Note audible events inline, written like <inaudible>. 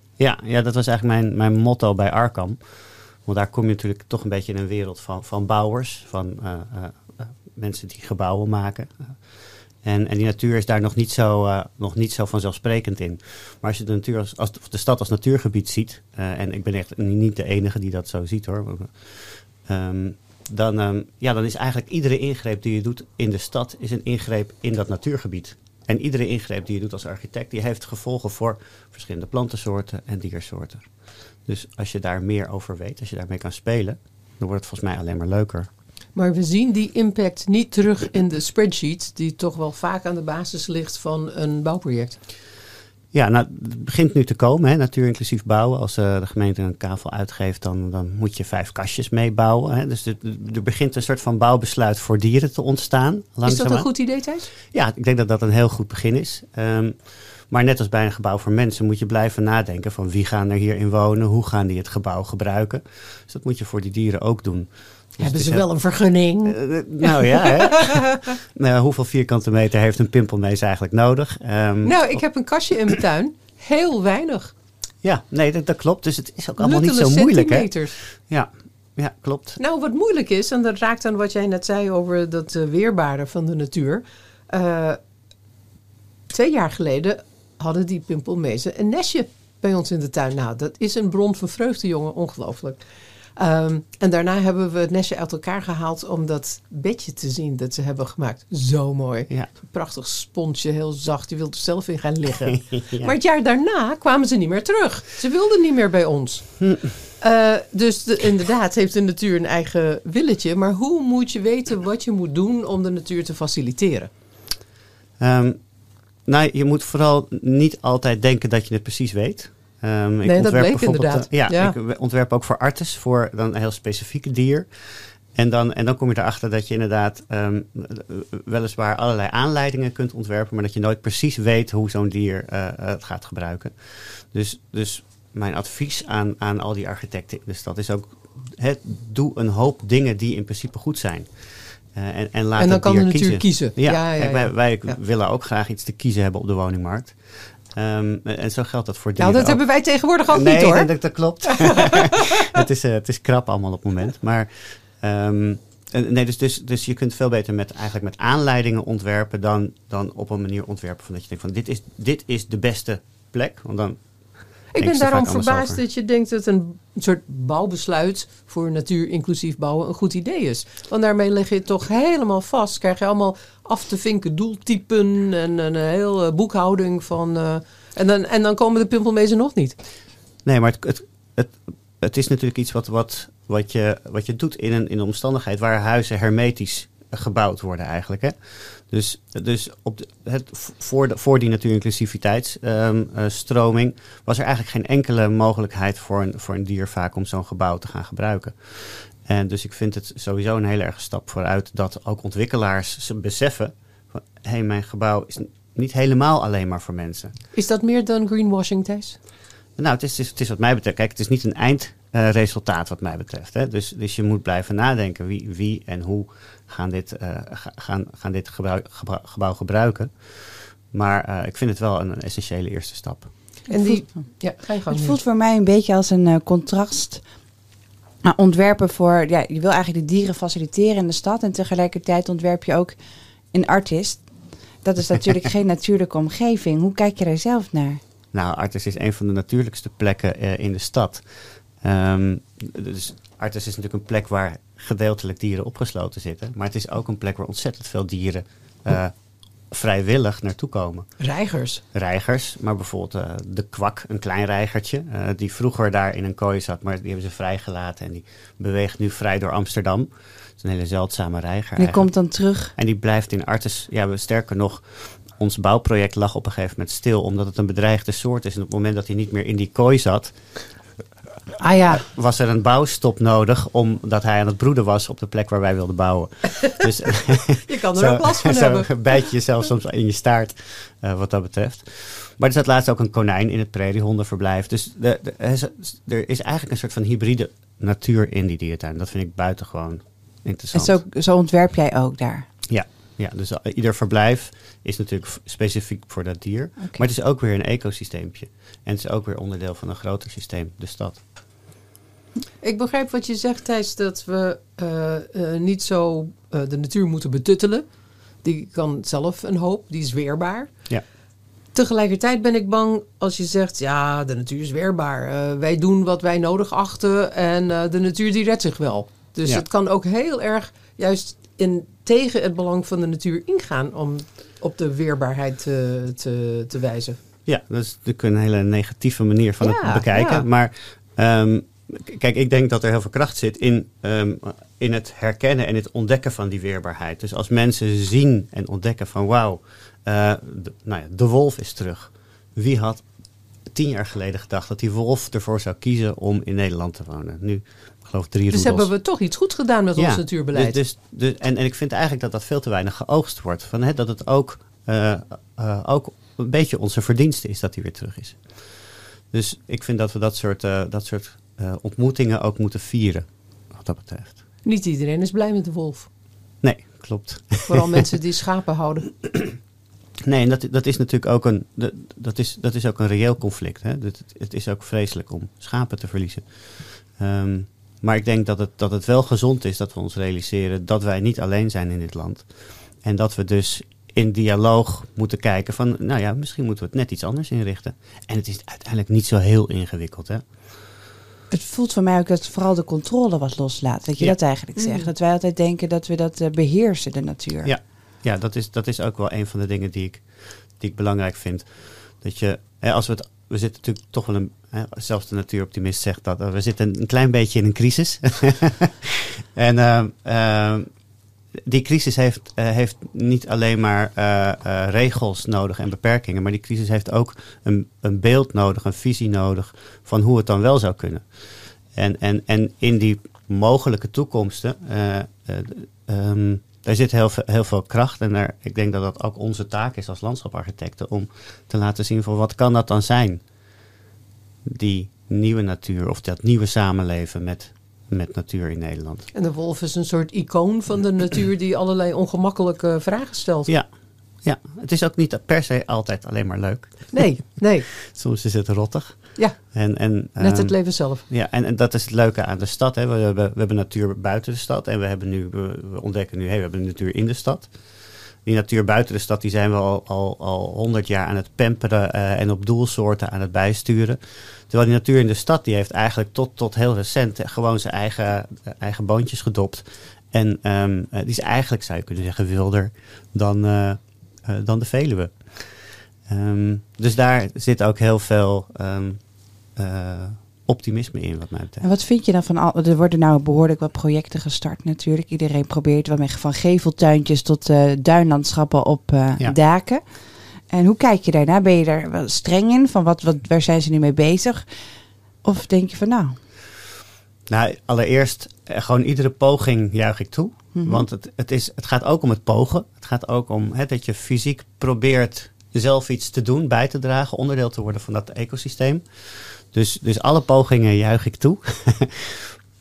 Ja, ja dat was eigenlijk mijn, mijn motto bij Arkham. Want daar kom je natuurlijk toch een beetje in een wereld van, van bouwers, van uh, uh, uh, mensen die gebouwen maken. En, en die natuur is daar nog niet, zo, uh, nog niet zo vanzelfsprekend in. Maar als je de, natuur als, als de stad als natuurgebied ziet, uh, en ik ben echt niet de enige die dat zo ziet hoor. Um, dan, um, ja, dan is eigenlijk iedere ingreep die je doet in de stad is een ingreep in dat natuurgebied. En iedere ingreep die je doet als architect, die heeft gevolgen voor verschillende plantensoorten en diersoorten. Dus als je daar meer over weet, als je daarmee kan spelen, dan wordt het volgens mij alleen maar leuker. Maar we zien die impact niet terug in de spreadsheet, die toch wel vaak aan de basis ligt van een bouwproject. Ja, nou, het begint nu te komen, hè, natuur inclusief bouwen. Als uh, de gemeente een kavel uitgeeft, dan, dan moet je vijf kastjes meebouwen. Hè. Dus er begint een soort van bouwbesluit voor dieren te ontstaan. Is dat een goed idee, Thijs? Ja, ik denk dat dat een heel goed begin is. Um, maar net als bij een gebouw voor mensen moet je blijven nadenken van wie gaan er hierin wonen, hoe gaan die het gebouw gebruiken. Dus dat moet je voor die dieren ook doen. Dus Hebben ze wel een vergunning? Uh, nou ja, hè? <laughs> nou, hoeveel vierkante meter heeft een pimpelmees eigenlijk nodig? Um, nou, ik heb een kastje in mijn tuin. Heel weinig. Ja, nee, dat, dat klopt. Dus het is ook allemaal Luttele niet zo moeilijk. Hè? Ja, ja, klopt. Nou, wat moeilijk is, en dat raakt aan wat jij net zei over dat uh, weerbare van de natuur. Uh, twee jaar geleden hadden die pimpelmezen een nestje bij ons in de tuin. Nou, dat is een bron van vreugde, jongen. Ongelooflijk. Ehm, en daarna hebben we het nestje uit elkaar gehaald om dat bedje te zien dat ze hebben gemaakt. Zo mooi. Ja. Een prachtig sponsje, heel zacht. Je wilt er zelf in gaan liggen. <laughs> Ja. Maar het jaar daarna kwamen ze niet meer terug. Ze wilden niet meer bij ons. Eh, dus de- inderdaad heeft de natuur een eigen willetje. Maar hoe moet je weten wat je moet doen om de natuur te faciliteren? Nou, je moet vooral niet altijd denken dat je het precies weet. Ehm, ik dat ontwerp bleek bijvoorbeeld, inderdaad. eh, ja, Ja. ik ontwerp ook voor artis, voor dan een heel specifieke dier. En dan, en dan kom je erachter dat je inderdaad ehm, weliswaar allerlei aanleidingen kunt ontwerpen, maar dat je nooit precies weet hoe zo'n dier eh, het gaat gebruiken. Dus, dus mijn advies aan, aan al die architecten in de stad is ook: hè, doe een hoop dingen die in principe goed zijn. Eh, en, en laat en dan het kan de natuur kiezen. kiezen. Ja, kijk, wij, wij Ja. willen ook graag iets te kiezen hebben op de woningmarkt. Ehm, en zo geldt dat voor dieren Nou, dat ook. hebben wij tegenwoordig ook nee, niet hoor. Dat, dat klopt. <laughs> <laughs> het, is, eh, het is krap allemaal op het moment. Maar ehm, eh, nee, dus, dus, dus je kunt veel beter met, eigenlijk met aanleidingen ontwerpen dan, dan op een manier ontwerpen van dat je denkt van dit is, dit is de beste plek. Want dan Ik ben daarom verbaasd over. dat je denkt dat een soort bouwbesluit voor natuur inclusief bouwen een goed idee is. Want daarmee leg je het toch helemaal vast. Krijg je allemaal af te vinken doeltypen en een hele boekhouding van. eh, en, dan, en dan komen de pimpelmezen nog niet. Nee, maar het, het, het, het is natuurlijk iets wat, wat, wat, je, wat je doet in een, in een omstandigheid waar huizen hermetisch gebouwd worden eigenlijk. Hè? Dus, dus op de, het, voor, de, voor die natuurinclusiviteitsstroming was er eigenlijk geen enkele mogelijkheid voor een, voor een dier vaak om zo'n gebouw te gaan gebruiken. En dus ik vind het sowieso een hele erge stap vooruit dat ook ontwikkelaars ze beseffen van hé, hey, mijn gebouw is niet helemaal alleen maar voor mensen. Is dat meer dan greenwashing, Thijs? Nou, het is, het is, het is wat mij betreft. Kijk, het is niet een eindresultaat wat mij betreft. Hè. Dus, dus je moet blijven nadenken wie, wie en hoe gaan dit, eh, ga- gaan, gaan dit gebruik, gebou- gebouw gebruiken. Maar eh, ik vind het wel een, een essentiële eerste stap. En die. Ja, ga je Het voelt voor mij een beetje als een eh, contrast. Nou, ontwerpen voor, ja, je wil eigenlijk de dieren faciliteren in de stad en tegelijkertijd ontwerp je ook een artist. Dat is natuurlijk <laughs> geen natuurlijke omgeving. Hoe kijk je daar zelf naar? Nou, Artes is een van de natuurlijkste plekken eh, in de stad. Ehm, dus Artes is natuurlijk een plek waar gedeeltelijk dieren opgesloten zitten. Maar het is ook een plek waar ontzettend veel dieren eh, vrijwillig naartoe komen. Reigers. reigers, maar bijvoorbeeld eh, de kwak, een klein reigertje, eh, die vroeger daar in een kooi zat, maar die hebben ze vrijgelaten en die beweegt nu vrij door Amsterdam. Het is een hele zeldzame reiger. Die komt dan terug. En die blijft in Artes, ja, we, sterker nog, ons bouwproject lag op een gegeven moment stil, omdat het een bedreigde soort is. En op het moment dat hij niet meer in die kooi zat, Ah ja, was er een bouwstop nodig, omdat hij aan het broeden was op de plek waar wij wilden bouwen. <laughs> dus Je kan er <laughs> ook last van <laughs> zo hebben. bijt je jezelf soms in je staart, eh, wat dat betreft. Maar er zat laatst ook een konijn in het preriehondenverblijf. Dus de, de- er is- eigenlijk een soort van hybride natuur in die dierentuin. Dat vind ik buitengewoon en interessant. zo, zo ontwerp jij ook daar. Ja, dus eh, ieder verblijf is natuurlijk specifiek voor dat dier. Maar het is ook weer een ecosysteempje. En het is ook weer onderdeel van een groter systeem, de stad. Ik begrijp wat je zegt, Thijs, dat we eh, eh, niet zo de natuur moeten betuttelen. Die kan zelf een hoop, die is weerbaar. Ja. Tegelijkertijd ben ik bang als je zegt, ja, de natuur is weerbaar. Wij doen wat wij nodig achten en de natuur die redt zich wel. Dus Ja. het kan ook heel erg juist in, tegen het belang van de natuur ingaan om op de weerbaarheid te, te, te wijzen. Ja, dat is natuurlijk een hele negatieve manier van Ja, het bekijken. ja. Maar ehm, kijk, ik denk dat er heel veel kracht zit in, ehm, in het herkennen en het ontdekken van die weerbaarheid. Dus als mensen zien en ontdekken van wauw, eh, de, nou ja, de wolf is terug. Wie had tien jaar geleden gedacht dat die wolf ervoor zou kiezen om in Nederland te wonen? Nu, geloof drie Dus roedels. hebben we toch iets goed gedaan met ons natuurbeleid. Dus, dus, dus- en, en ik vind eigenlijk dat dat veel te weinig geoogst wordt. Van, hè, dat het ook, eh, eh, ook een beetje onze verdienste is dat hij weer terug is. Dus ik vind dat we dat soort, eh, dat soort ontmoetingen ook moeten vieren, wat dat betreft. Niet iedereen is blij met de wolf. Nee, klopt. Vooral <laughs> mensen die schapen houden. Nee, en dat, dat is natuurlijk ook een, dat, is, dat is ook een reëel conflict. Hè? Dat, het is ook vreselijk om schapen te verliezen. Ehm, maar ik denk dat het, dat het wel gezond is dat we ons realiseren dat wij niet alleen zijn in dit land. En dat we dus in dialoog moeten kijken van, nou ja, misschien moeten we het net iets anders inrichten. En het is uiteindelijk niet zo heel ingewikkeld, hè? Het voelt voor mij ook dat vooral de controle wat loslaat. Dat je Ja. dat eigenlijk zegt. Dat wij altijd denken dat we dat eh, beheersen, de natuur. Ja. Ja, dat is, dat is ook wel een van de dingen die ik, die ik belangrijk vind. Dat je, hè, als we het, we zitten natuurlijk toch wel een, zelfs de natuuroptimist zegt dat, eh, we zitten een klein beetje in een crisis. <laughs> en ehm, ehm, die crisis heeft, eh, heeft niet alleen maar eh, eh, regels nodig en beperkingen, maar die crisis heeft ook een, een beeld nodig, een visie nodig van hoe het dan wel zou kunnen. En, en, en in die mogelijke toekomsten, eh, eh, ehm, daar zit heel veel, heel veel kracht. En daar, ik denk dat dat ook onze taak is als landschaparchitecten om te laten zien van wat kan dat dan zijn? Die nieuwe natuur of dat nieuwe samenleven met, met natuur in Nederland. En de wolf is een soort icoon van de natuur die allerlei ongemakkelijke vragen stelt. Ja, ja, het is ook niet per se altijd alleen maar leuk. Nee, nee. <laughs> Soms is het rottig. Ja, En, en, net het ehm, leven zelf. Ja, en, en dat is het leuke aan de stad. Hè. We, hebben, we hebben natuur buiten de stad en we, hebben nu, we, we ontdekken nu, hey, we hebben natuur in de stad. Die natuur buiten de stad, die zijn we al, al, al 100 jaar aan het pamperen eh, en op doelsoorten aan het bijsturen. Terwijl die natuur in de stad, die heeft eigenlijk tot, tot heel recent eh, gewoon zijn eigen, eh, eigen boontjes gedopt. En ehm, eh, die is eigenlijk, zou je kunnen zeggen, wilder dan, dan de Veluwe. Ehm, dus daar zit ook heel veel ehm, eh, optimisme in, wat mij betreft. En wat vind je dan van al? Er worden nou behoorlijk wat projecten gestart natuurlijk. Iedereen probeert wat met van geveltuintjes tot eh, duinlandschappen op eh, Ja. daken. En hoe kijk je daarna? Ben je daar wel streng in? Van wat, wat, waar zijn ze nu mee bezig? Of denk je van nou, Nou, allereerst, eh, gewoon iedere poging juich ik toe. Mhm. Want het, het, is, het gaat ook om het pogen. Het gaat ook om hè, dat je fysiek probeert zelf iets te doen, bij te dragen, onderdeel te worden van dat ecosysteem. Dus, dus alle pogingen juich ik toe.